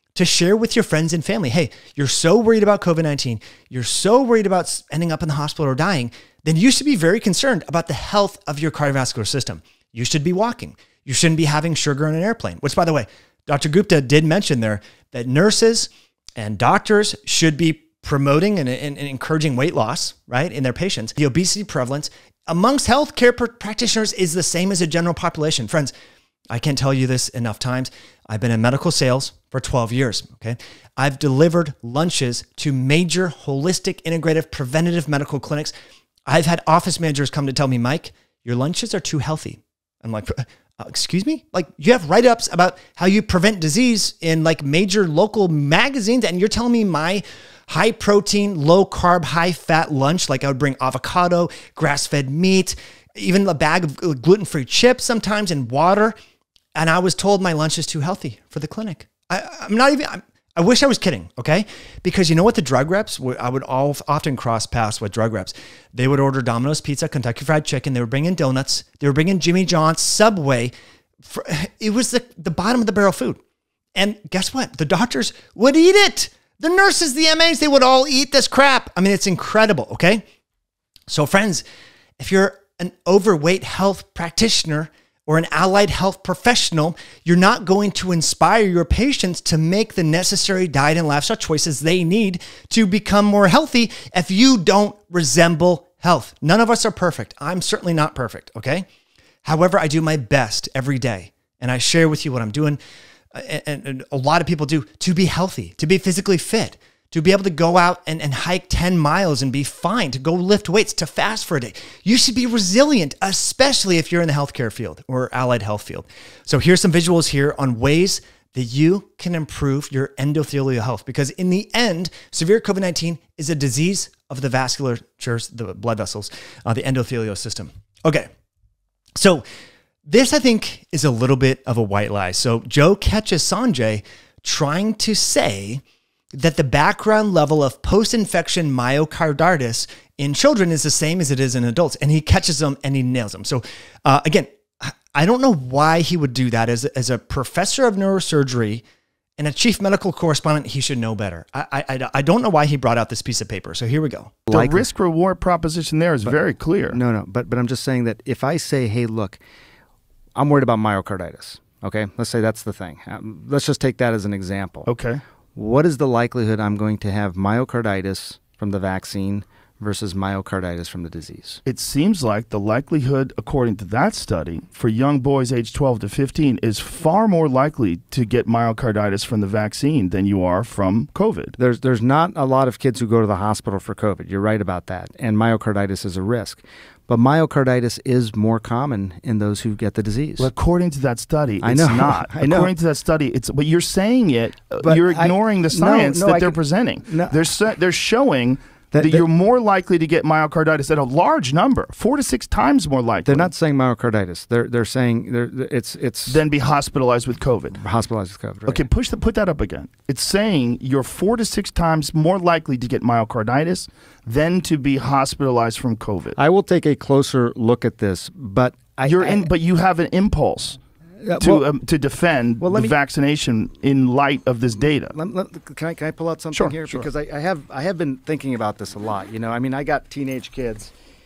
to share with your friends and family. Hey you're so worried about covid-19 you're so worried about ending up in the hospital or dying. Then you should be very concerned about the health of your cardiovascular system. You should be walking you shouldn't be having sugar on an airplane which by the way Dr. Gupta did mention there that nurses and doctors should be promoting and, and, and encouraging weight loss, right, in their patients. The obesity prevalence amongst healthcare pr- practitioners is the same as a general population. Friends, I can't tell you this enough times. I've been in medical sales for 12 years. Okay. I've delivered lunches to major holistic, integrative, preventative medical clinics. I've had office managers come to tell me, Mike, your lunches are too healthy. I'm like, uh, excuse me? Like, you have write ups about how you prevent disease in like major local magazines, and you're telling me my high protein, low carb, high fat lunch, like I would bring avocado, grass fed meat, even a bag of gluten free chips sometimes, and water and I was told my lunch is too healthy for the clinic. I, am not even. I'm, i wish I was kidding, okay? Because you know what the drug reps, I would all, often cross paths with drug reps. They would order Domino's Pizza, Kentucky Fried Chicken. They were bringing donuts. They were bringing Jimmy John's, Subway. It was the, the bottom of the barrel food. And guess what? The doctors would eat it. The nurses, the MAs, they would all eat this crap. I mean, it's incredible, okay? So, friends, if you're an overweight health practitioner, or an allied health professional, you're not going to inspire your patients to make the necessary diet and lifestyle choices they need to become more healthy if you don't resemble health. None of us are perfect. I'm certainly not perfect, okay? However, I do my best every day and I share with you what I'm doing. Uh, and, a lot of people do to be healthy, to be physically fit, to be able to go out and, and hike 10 miles and be fine, to go lift weights, to fast for a day. You should be resilient, especially if you're in the healthcare field or allied health field. So here's some visuals here on ways that you can improve your endothelial health because in the end, severe COVID-19 is a disease of the vasculatures, the blood vessels, uh, the endothelial system. Okay. So this, I think, is a little bit of a white lie. So Joe catches Sanjay trying to say that the background level of post infection myocarditis in children is the same as it is in adults. And he catches them and he nails them. So, uh, again, I don't know why he would do that. As, as a professor of neurosurgery and a chief medical correspondent, he should know better. I, I, I don't know why he brought out this piece of paper. So here we go. The like, risk reward proposition there is but, very clear. No, no, but, but I'm just saying that if I say, hey, look, I'm worried about myocarditis. Okay, let's say that's the thing. Um, let's just take that as an example. Okay what is the likelihood I'm going to have myocarditis from the vaccine versus myocarditis from the disease? It seems like the likelihood, according to that study, for young boys aged 12 to 15 is far more likely to get myocarditis from the vaccine than you are from COVID. There's, there's not a lot of kids who go to the hospital for COVID. You're right about that. And myocarditis is a risk. But myocarditis is more common in those who get the disease. Well, according to that study, I know. not. I know. According to that study, it's but you're saying it. But you're ignoring I, the science no, no, that I they're presenting. No. They're they're showing that, that, you're more likely to get myocarditis at a large number, four to six times more likely. They're not saying myocarditis. They're they're saying they're, it's it's then be hospitalized with COVID. Hospitalized with COVID. Right. Okay, push the, put that up again. It's saying you're four to six times more likely to get myocarditis than to be hospitalized from COVID. I will take a closer look at this, but I, you're in, but you have an impulse to well, um, to defend well, the me, vaccination in light of this data. Let, let, can I can I pull out something sure, here sure. because I, I, have I have been thinking about this a lot. You know, I mean, I got teenage kids,